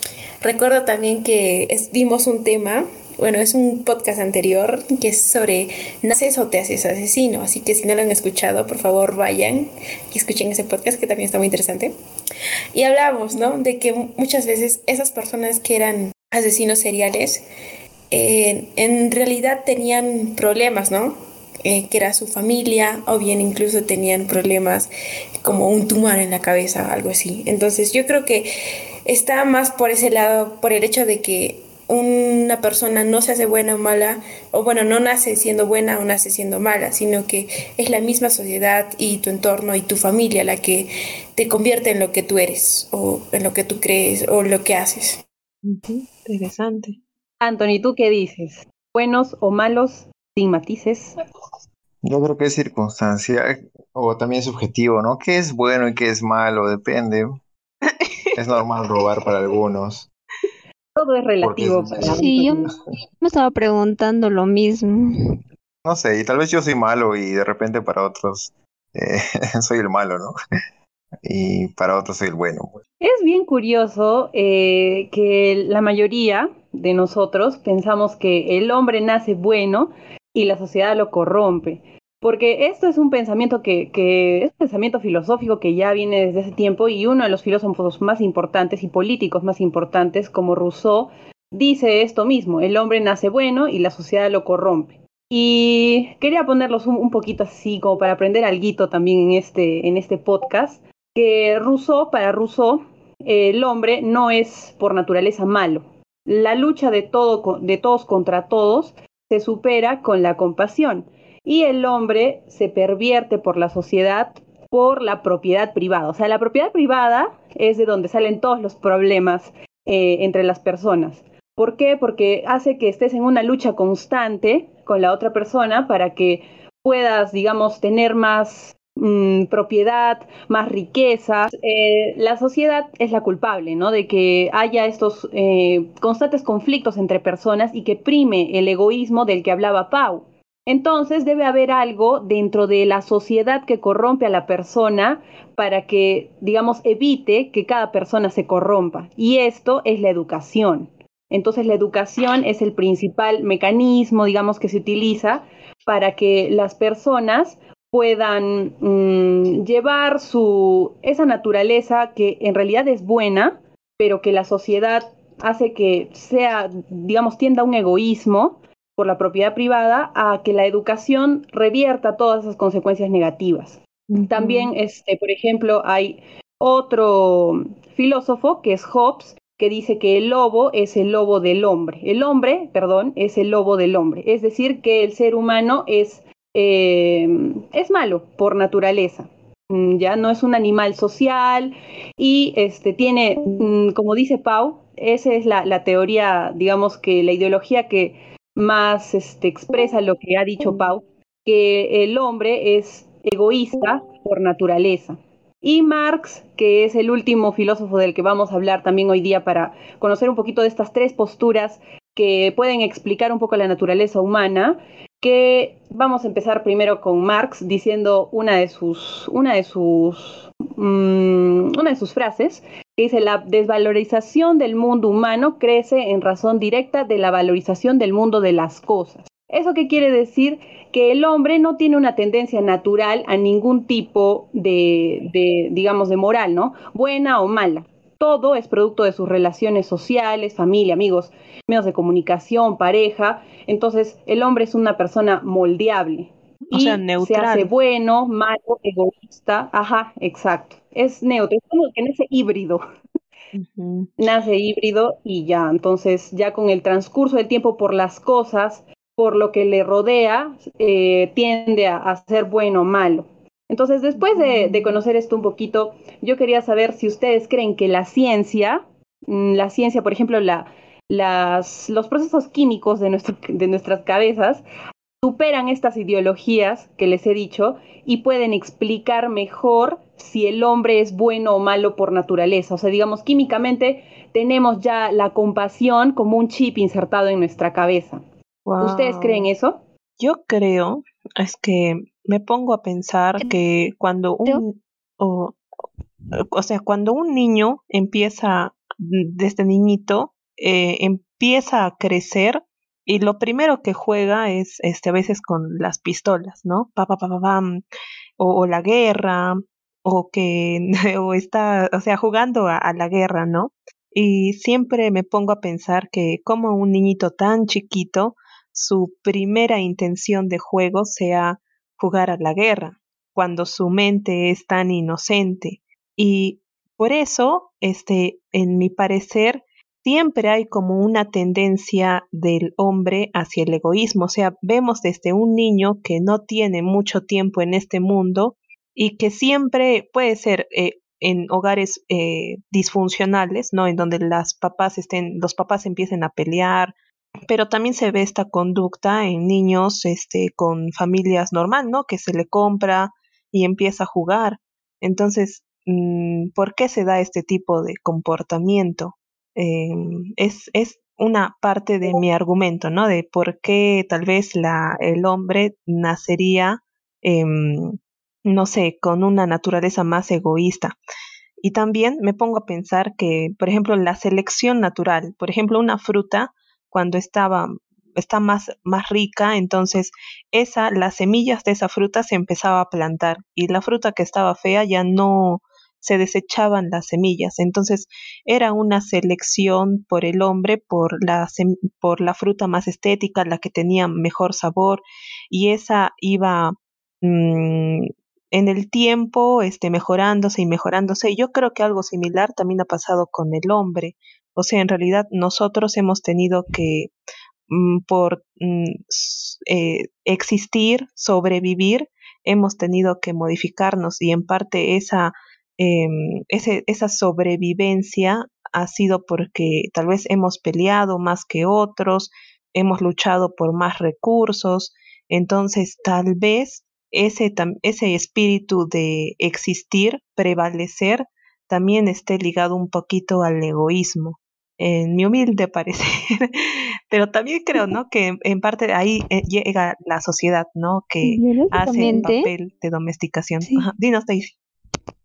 Recuerdo también que vimos un tema, bueno, es un podcast anterior que es sobre naces o te haces asesino, así que si no lo han escuchado, por favor vayan y escuchen ese podcast que también está muy interesante. Y hablamos, ¿no? De que muchas veces esas personas que eran asesinos seriales en realidad tenían problemas, ¿no? Eh, que era su familia o bien incluso tenían problemas como un tumor en la cabeza, algo así. Entonces yo creo que está más por ese lado, por el hecho de que una persona no se hace buena o mala, o bueno, no nace siendo buena o nace siendo mala, sino que es la misma sociedad y tu entorno y tu familia la que te convierte en lo que tú eres, o en lo que tú crees, o lo que haces. Interesante. Anthony, ¿tú qué dices? ¿Buenos o malos sin matices? Yo creo que es circunstancia o también subjetivo, ¿no? ¿Qué es bueno y qué es malo? Depende. es normal robar para algunos. Todo es relativo. sí, yo me estaba preguntando lo mismo. No sé, y tal vez yo soy malo y de repente para otros eh, soy el malo, ¿no? y para otros soy el bueno. Es bien curioso eh, que la mayoría de nosotros pensamos que el hombre nace bueno y la sociedad lo corrompe. Porque esto es un pensamiento que, que, es un pensamiento filosófico que ya viene desde hace tiempo y uno de los filósofos más importantes y políticos más importantes, como Rousseau, dice esto mismo, el hombre nace bueno y la sociedad lo corrompe. Y quería ponerlos un, poquito así como para aprender algo también en este, en este podcast, que Rousseau, para Rousseau, el hombre no es por naturaleza malo. La lucha de, todo, de todos contra todos se supera con la compasión y el hombre se pervierte por la sociedad por la propiedad privada. O sea, la propiedad privada es de donde salen todos los problemas eh, entre las personas. ¿Por qué? Porque hace que estés en una lucha constante con la otra persona para que puedas, digamos, tener más Mm, propiedad, más riqueza. Eh, la sociedad es la culpable, ¿no? De que haya estos eh, constantes conflictos entre personas y que prime el egoísmo del que hablaba Pau. Entonces debe haber algo dentro de la sociedad que corrompe a la persona para que, digamos, evite que cada persona se corrompa. Y esto es la educación. Entonces la educación es el principal mecanismo, digamos, que se utiliza para que las personas puedan mm, llevar su, esa naturaleza que en realidad es buena, pero que la sociedad hace que sea, digamos, tienda a un egoísmo, por la propiedad privada a que la educación revierta todas esas consecuencias negativas. También, este, por ejemplo, hay otro filósofo que es Hobbes, que dice que el lobo es el lobo del hombre. El hombre, perdón, es el lobo del hombre. Es decir, que el ser humano es, eh, es malo por naturaleza. Mm, ya no es un animal social y este, tiene, mm, como dice Pau, esa es la, la teoría, digamos que la ideología que más este, expresa lo que ha dicho Pau, que el hombre es egoísta por naturaleza. Y Marx, que es el último filósofo del que vamos a hablar también hoy día para conocer un poquito de estas tres posturas que pueden explicar un poco la naturaleza humana, que vamos a empezar primero con Marx diciendo una de sus, una de sus, mm, una de sus frases, que dice, la desvalorización del mundo humano crece en razón directa de la valorización del mundo de las cosas. ¿Eso qué quiere decir? Que el hombre no tiene una tendencia natural a ningún tipo de, de, digamos, de moral, ¿no? Buena o mala. Todo es producto de sus relaciones sociales, familia, amigos, medios de comunicación, pareja. Entonces, el hombre es una persona moldeable. O y sea, neutral. Se hace bueno, malo, egoísta. Ajá, exacto. Es neutro, es como que nace híbrido. Nace híbrido y ya. Entonces, ya con el transcurso del tiempo por las cosas, por lo que le rodea, eh, tiende a, a ser bueno o malo. Entonces, después de, de, conocer esto un poquito, yo quería saber si ustedes creen que la ciencia, mm, la ciencia, por ejemplo, la, las, los procesos químicos de, nuestro, de nuestras cabezas, superan estas ideologías que les he dicho y pueden explicar mejor si el hombre es bueno o malo por naturaleza. O sea, digamos, químicamente tenemos ya la compasión como un chip insertado en nuestra cabeza. Wow. ¿Ustedes creen eso? Yo creo, es que me pongo a pensar que cuando un, o, o sea, cuando un niño empieza desde niñito, eh, empieza a crecer y lo primero que juega es este a veces con las pistolas, ¿no? Pa, pa, pa, pa, pam, o, o, la guerra, o que o está, o sea, jugando a, a, la guerra, ¿no? Y siempre me pongo a pensar que como un niñito tan chiquito, su primera intención de juego sea jugar a la guerra, cuando su mente es tan inocente. Y por eso, este, en mi parecer, siempre hay como una tendencia del hombre hacia el egoísmo. O sea, vemos desde un niño que no tiene mucho tiempo en este mundo y que siempre puede ser eh, en hogares eh, disfuncionales, ¿no? En donde las papás estén, los papás empiecen a pelear, pero también se ve esta conducta en niños este, con familias normal, ¿no? Que se le compra y empieza a jugar. Entonces, ¿por qué se da este tipo de comportamiento? Eh, es, es una parte de mi argumento, ¿no? De por qué tal vez la, el hombre nacería, eh, no sé, con una naturaleza más egoísta. Y también me pongo a pensar que, por ejemplo, la selección natural, por ejemplo, una fruta, cuando estaba está más, más rica, entonces esa, las semillas de esa fruta se empezaba a plantar y la fruta que estaba fea ya no, se desechaban las semillas. Entonces era una selección por el hombre, por la, por la fruta más estética, la que tenía mejor sabor, y esa iba mmm, en el tiempo este, mejorándose y mejorándose. Yo creo que algo similar también ha pasado con el hombre. O sea, en realidad nosotros hemos tenido que, mmm, por mmm, eh, existir, sobrevivir, hemos tenido que modificarnos y en parte esa eh, ese, esa sobrevivencia ha sido porque tal vez hemos peleado más que otros, hemos luchado por más recursos, entonces tal vez ese, ese espíritu de existir, prevalecer, también esté ligado un poquito al egoísmo, en mi humilde parecer. Pero también creo, ¿no? Que en parte ahí eh, llega la sociedad, ¿no? Que hace un papel de domesticación. Sí. Ajá. Dinos, Daisy.